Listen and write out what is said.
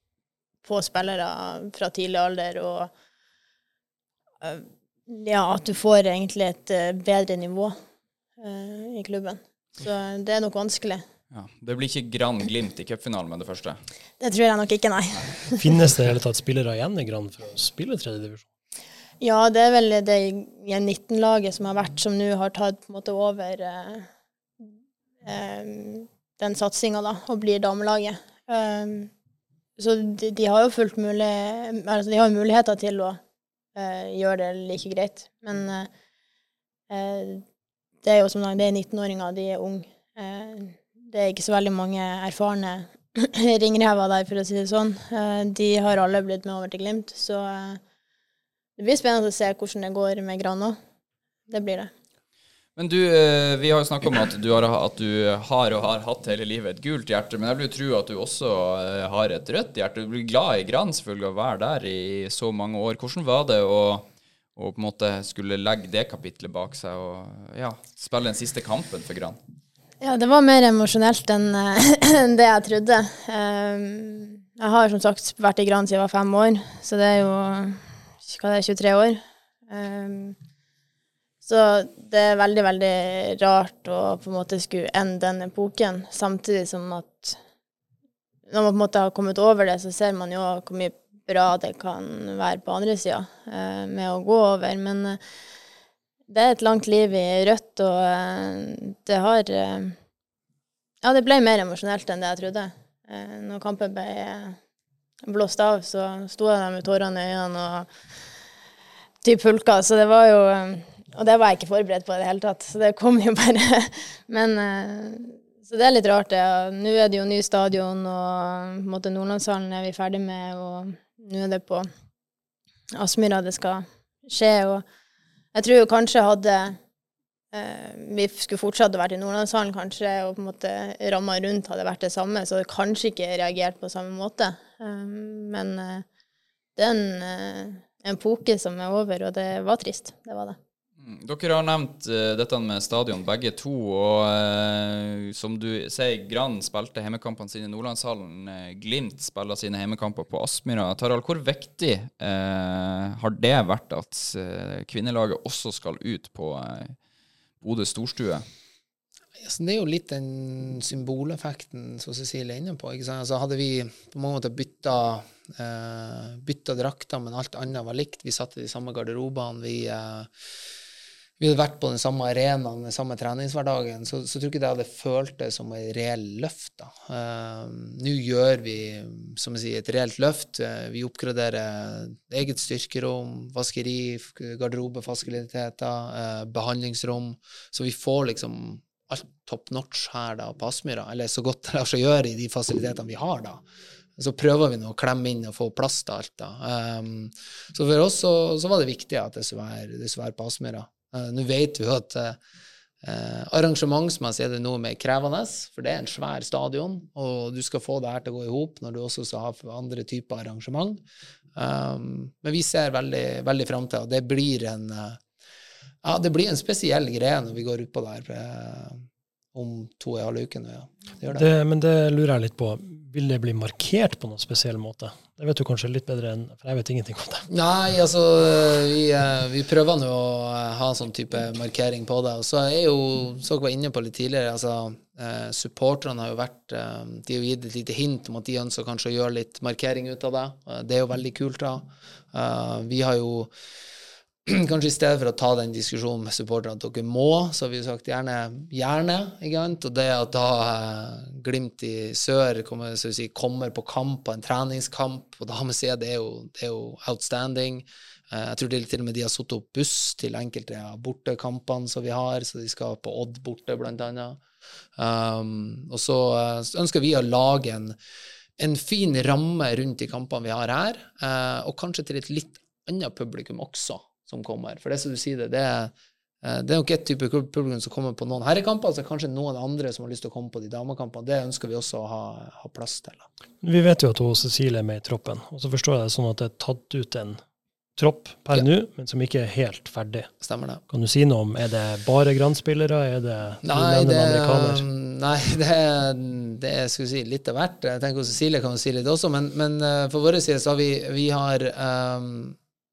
på spillere fra tidlig alder, og eh, ja, at du får egentlig et eh, bedre nivå eh, i klubben. Så det er nok vanskelig. Ja, det blir ikke Brann Glimt i cupfinalen med det første. Det tror jeg nok ikke, nei. Finnes det i hele tatt spillere igjen i Brann for å spille tredjedivisjon? Ja, det er vel det 19-laget som har vært, som nå har tatt på en måte over eh, eh, den satsinga, da, og blir damelaget. Um, så de, de har jo fullt mulig Altså, de har muligheter til å uh, gjøre det like greit. Men uh, uh, det er jo som sagt, det er 19-åringer, de er unge. Det er ikke så veldig mange erfarne ringrever der, for å si det sånn. De har alle blitt med over til Glimt, så det blir spennende å se hvordan det går med Gran òg. Det blir det. Men du, eh, vi har jo snakka om at du, har, at du har og har hatt hele livet et gult hjerte, men jeg vil jo tro at du også eh, har et rødt hjerte. Du blir glad i Gran selvfølgelig å være der i så mange år. Hvordan var det å, å på en måte skulle legge det kapitlet bak seg og ja, spille den siste kampen for Gran? Ja, det var mer emosjonelt enn eh, det jeg trodde. Um, jeg har som sagt vært i Gran siden jeg var fem år, så det er jo hva det er, 23 år. Så det er veldig, veldig rart å på en måte skulle ende den epoken, samtidig som at når man på en måte har kommet over det, så ser man jo hvor mye bra det kan være på andre sida eh, med å gå over. Men eh, det er et langt liv i rødt, og eh, det har eh, Ja, det ble mer emosjonelt enn det jeg trodde. Eh, når kampen ble eh, blåst av, så sto jeg der med tårene i øynene og typ hulka, så det var jo og det var jeg ikke forberedt på i det hele tatt, så det kom jo bare. Men eh, Så det er litt rart, det. Ja. Nå er det jo ny stadion, og på Nordlandshallen er vi ferdig med, og nå er det på Aspmyra det skal skje. Og jeg tror jo kanskje hadde eh, vi skulle fortsatt vært i Nordlandshallen, kanskje, og på en måte ramma rundt hadde vært det samme, så hadde kanskje ikke reagert på samme måte. Eh, men det er en, eh, som er over, og det var trist. Det var det. Mm, Dere har nevnt uh, dette med stadion, begge to. Og uh, som du sier, Brann spilte hjemmekampene sine i Nordlandshallen. Uh, Glimt spiller sine hjemmekamper på Aspmyra. Tarald, hvor viktig har det vært at kvinnelaget også skal ut på Bodø storstue? Det er jo litt den symboleffekten som Cecilie er inne på. Altså, hadde vi på mange måter bytta, bytta drakter, men alt annet var likt, vi satt i de samme garderobene, vi, vi hadde vært på den samme arenaen, den samme treningshverdagen, så, så tror jeg ikke det hadde følt det som et reelt løft. Eh, Nå gjør vi som jeg sier, et reelt løft. Uh, vi oppgraderer eget styrkerom, vaskeri, garderobefasiliteter, uh, behandlingsrom, så vi får liksom alt top notch her da på Aspmyra, eller så godt det lar seg gjøre i de fasilitetene vi har da. Så prøver vi nå å klemme inn og få plass til alt da. Um, så for oss så, så var det viktig at det skulle være, det skulle være på Aspmyra. Uh, nå vet vi jo at Eh, arrangementsmessig er det noe mer krevende, for det er en svær stadion, og du skal få det her til å gå i hop når du også skal ha andre typer arrangement. Um, men vi ser veldig, veldig fram til, og det blir en uh, ja, det blir en spesiell greie når vi går utpå der eh, om to og en halv uke nå, ja. Det det. Men det lurer jeg litt på. Vil det bli markert på noen spesiell måte? Det vet du kanskje litt bedre enn For jeg vet ingenting om det. Nei, altså vi, eh, vi prøver nå å eh, ha en sånn type markering på det. Og så er jo, som dere var inne på litt tidligere, altså eh, supporterne har jo vært De har gitt et lite hint om at de ønsker kanskje å gjøre litt markering ut av det. Det er jo veldig kult, da. Vi har jo kanskje i stedet for å ta den diskusjonen med supporterne at dere må, så har vi sagt gjerne, gjerne. ikke sant? Og det at da eh, Glimt i sør kommer, si, kommer på kamp, på en treningskamp på damesida, det, er jo- det er jo outstanding. Eh, jeg tror det er til og med de har satt opp buss til enkelte av bortekampene som vi har, så de skal på Odd borte, blant annet. Um, og så eh, ønsker vi å lage en, en fin ramme rundt de kampene vi har her, eh, og kanskje til et litt annet publikum også som kommer. For det som du sier det, det er, eh, det er nok et type publikum som kommer på noen herrekamper, så kanskje noen andre som har lyst til å komme på de damekampene. Det ønsker vi også å ha, ha plass til. da. Vi vet jo at hun Cecilie er med i troppen, og så forstår jeg det sånn at det er tatt ut en tropp per Ja. nå, men som ikke er helt ferdig. Stemmer det? Kan du si noe om Er det bare grandspillere? Er det Nei, det, amerikaner? nei det, det er skal vi si, litt av hvert. Jeg tenker Cecilie kan jo si litt også, men, men eh, for vår side så har vi, vi har ehm,